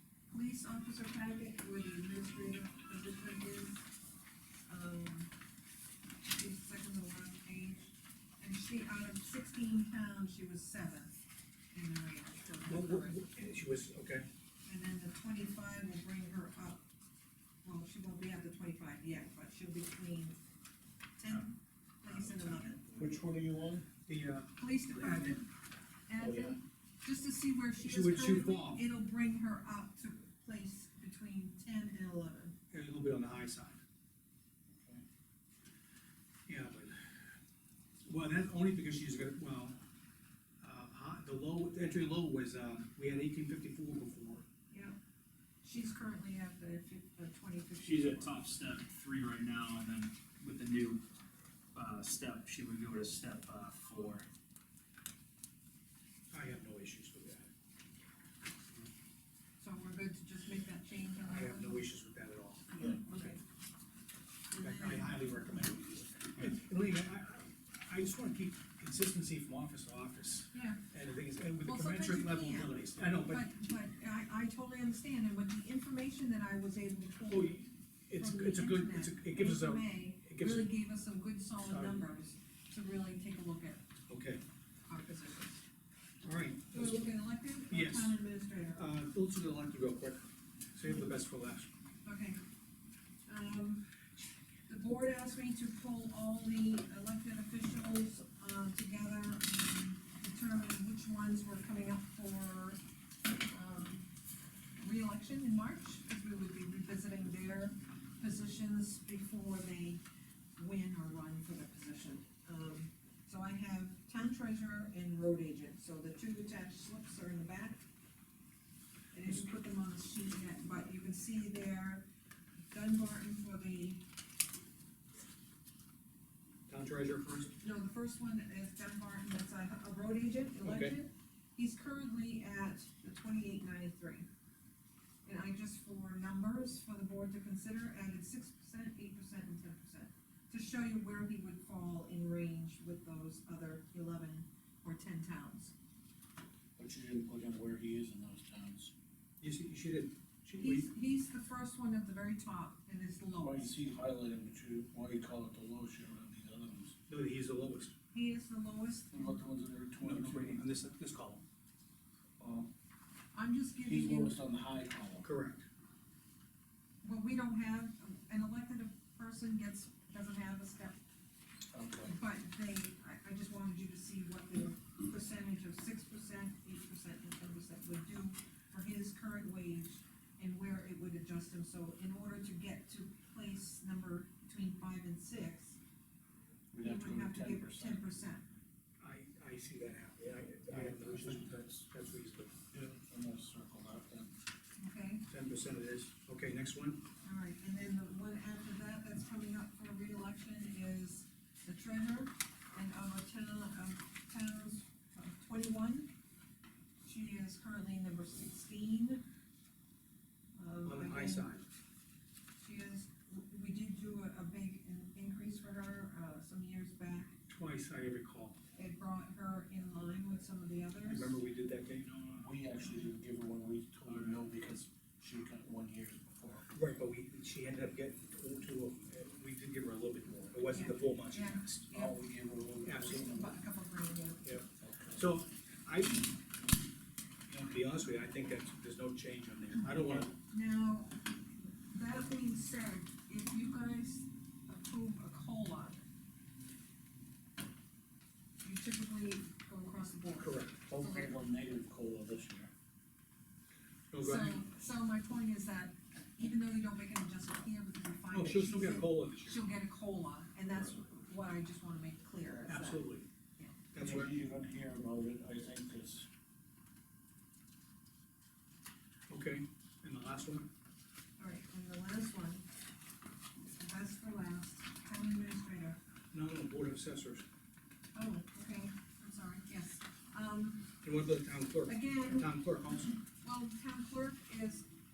police officer packet, where the administrative position is, um, she's second to last page, and she, out of sixteen pounds, she was seventh in the range for her current. She was, okay, And then the twenty-five will bring her up, well, she won't be at the twenty-five yet, but she'll be between ten, place and eleven. Which one are you on? the, uh, Police department. And yeah. just to see where she Oh, She is would shoot currently, off. it'll bring her up to place between ten and eleven. a little bit on the high side. Yeah, but, well, that's only because she's got, well, uh, hi- the low, the entry low was, um, we had eighteen fifty-four before. Yeah. She's currently at the fif- uh, twenty fifty. She's at top step three right now, and then with the new, uh, step, she would go to step, uh, four. I have no issues with that. So we're good to just make that change on I her? have no issues with that at all. Okay. In And fact, I then- highly recommend it. And Lean, I, I, I just wanna keep consistency from office to office, Yeah, and the thing is, and with the Well, sometimes commensurate you level of can't. abilities. I know, but, but, but I, I totally understand, and with the information that I was able to oh, pull it's, from the it's a good, internet it's, a- it gives us in a, May, it gives- Really gave us some good solid Sorry. numbers to really take a look at okay, our positions. all right. Do we look at elected or Yes. town administrator? Uh, let's do the elected real quick, save the best for last. Okay. Um, the board asked me to pull all the elected officials, uh, together and determine which ones were coming up for, um, reelection in March, because we would be revisiting their positions before they win or run for the position. Um, so I have town treasurer and road agent, so the two attached slips are in the back. I didn't put them on the sheet yet, but you can see there, Dunbarton for the, Town treasurer first, no, the first one is Dunbarton, that's a, a road agent elected. He's currently at the twenty-eight ninety-three. And I just for numbers for the board to consider, added six percent, eight percent, and ten percent, to show you where he would fall in range with those other eleven or ten towns. But you didn't put in where he is in those towns. you see, she did, she, we, He's, he's the first one at the very top and is the Why you lowest. see highlighted, but you, why you call it the low share of these other ones? no, he's the lowest. He is the lowest. What about the ones that are No, no, wait, twenty-two? on this, this column, Oh, I'm just giving you. He's lowest on the high column. correct. Well, we don't have, an elected person gets, doesn't have a step, Okay. but they, I, I just wanted you to see what the percentage of six percent, eight percent, and ten percent would do for his current wage and where it would adjust him, so in order to get to place number between five and six, We'd he have to would go have to to ten give ten percent. percent. I, I see that happening, I, I have no issues with that, that's reasonable. Yeah, I'm gonna circle that then. Okay, Ten percent it is, okay, next one, all right, and then the one after that, that's coming up for reelection is the treasurer and of a town, of towns of twenty-one. She is currently number sixteen. Um, on the high again, side. She is, we did do a, a big in- increase for her, uh, some years back. Twice I recall, It brought her in line with some of the others. remember we did that, Dave? We actually didn't give her one, we told her no because she got one year before. Right, but we, she ended up getting two, two, of- uh, we did give her a little bit more, it wasn't the full much. Yeah. Oh, we gave her a little. bit. Absolutely. About a couple grand, yeah. Okay. So, I, you know, to be honest with you, I think that there's no change on there, I don't wanna, Now, that being said, if you guys approve a COLA, you typically go across the board. correct, Hopefully we'll negative COLA this year. no, Oh, go So, ahead. so my point is that even though you don't make an adjustment here because you find Oh, that she'll still she's get a in- COLA this year, She'll get a COLA, and that's what I just wanna make clear. is that- absolutely. Yeah. That's what, You're gonna hear about it, I think, is okay, and the last one, All right, and the last one, last for last, town administrator. no, no, board of assessors, Oh, okay, I'm sorry, yes. Um, and what about the town clerk? again, Town clerk also, Well, the town clerk is,